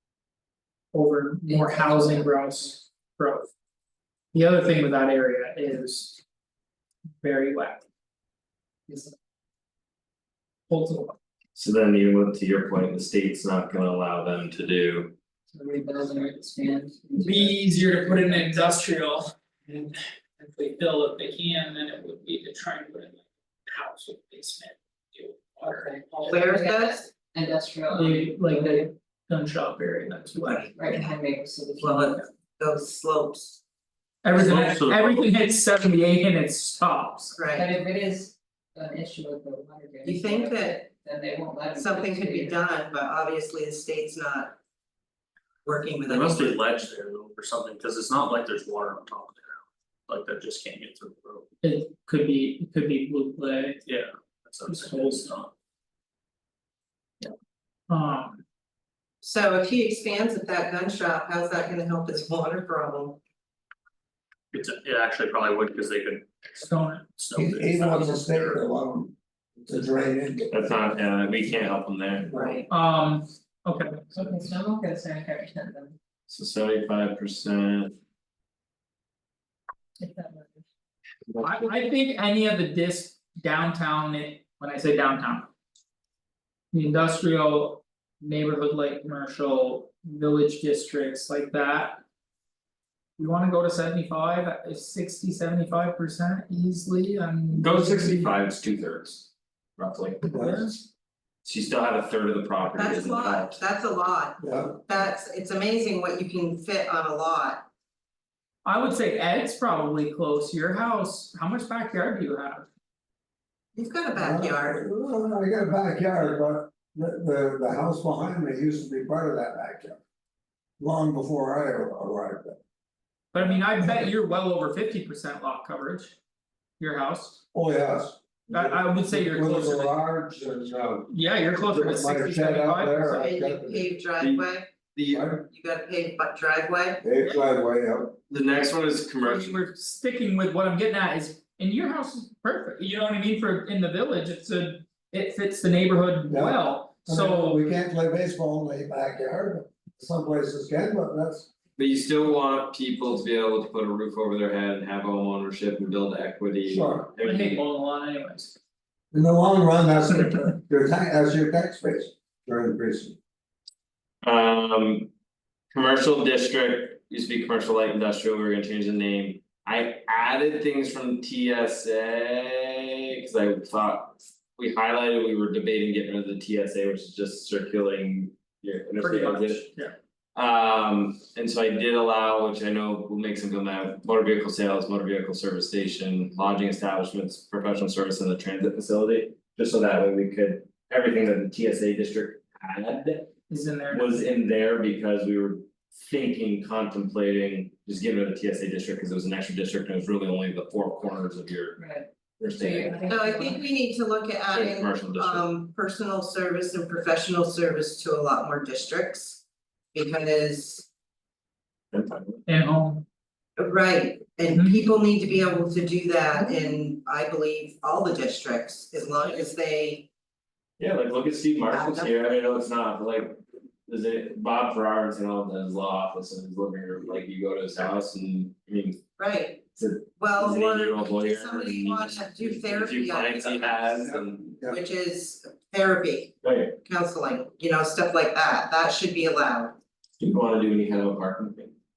Over more housing growth growth. The other thing with that area is. Very wet. Is. Multiple, So then even with to your point, the state's not gonna allow them to do, So rebuild and expand. into be easier to put in industrial and if they build if they can, then it would be to try and put in like a house with basement. Deal with that. water. Okay. Where is this? Industrial. They- like the gun shop area, that's why. Right behind Maple City. Well, it- those slopes, Slopes of Everything, the- everything hits seventy eight and it stops. But right, if it is an issue with the water. damage, You think that Then they won't let them. something could be done, but obviously the state's not. Working with There anyone. must be a ledge there though or something, cause it's not like there's water on top of the ground, like that just can't get through the road, It could be, it could be blue clay, yeah, that's what I'm It's saying, it's not. um, So if he expands at that gun shop, how's that gonna help his water problem? It's it actually probably would, cause they could stone. snow He this he wants to fast. stay there alone to drain into. that's not, uh, we can't help them there. Right. um, okay, So can snowmobile get seventy-five percent then? So seventy five percent, if that were- I I think any of the disc downtown, it- when I say downtown. The industrial neighborhood like commercial village districts like that. You wanna go to seventy five, uh, sixty, seventy five percent easily, I mean. go sixty five, it's two thirds. Roughly, Yes. so you still have a third of the property That's isn't a lot, developed. that's a lot, Yeah, that's, it's amazing what you can fit on a lot. I would say Ed's probably close, your house, how much backyard do you have? You've got a backyard, Well, I got a backyard, but the the the house behind me used to be part of that backyard. Long before I arrived there. But I mean, I bet you're well over fifty percent lot coverage. Your house, Oh, yes. I I would say you're With a closer to, garage and uh. yeah, you're closer to with my shed sixty, out seventy-five there, so I've you got need the- paved driveway, The you got a paved bu- driveway, They driveway up. the next one is We're- commercial, We're sticking with what I'm getting at is, and your house is perfect, you know what I mean, for in the village, it's a, it fits the neighborhood Yeah. well, I mean, so. We can't play baseball in the backyard, but some places can, but that's. but you still want people to be able to put a roof over their head and have home ownership and build equity. Sure. I I hate mean, mowing the lawn anyways, In the long run, that's your your tax, that's your tax base, you're increasing. Um, commercial district, used to be commercial light industrial, we were gonna change the name. I added things from TSA, cause I thought. We highlighted, we were debating getting rid of the TSA, which is just circulating your pretty interstate much, exit. yeah. Um, and so I did allow, which I know will make some people mad, motor vehicle sales, motor vehicle service station, lodging establishments, professional service and the transit facility. Just so that way we could, everything that the TSA district had Is in there, was in there because we were thinking, contemplating, just giving it a TSA district, cause it was an extra district and it was really only the four corners of your Right, your so state. you, I think. so I think we need to look at Like adding commercial district, um personal service and professional service to a lot more districts. Because, I'm fine with and home, right, and Mhm. people need to be able to do that in, I believe, all the districts, as long as they. it. Yeah, like look at Steve Marshall's Yeah. here, I mean, I know it's not, but like. Is it Bob Ferrar's in all his law office and his living room, like you go to his house and, I mean, Right. It's a- Well, he's an or eighty-year-old lawyer. does somebody wants to do If you therapy on clients he has and, oh, Yeah. which is therapy, right, counseling, you know, stuff like that, that should be allowed. people wanna do any kind of apartment thing.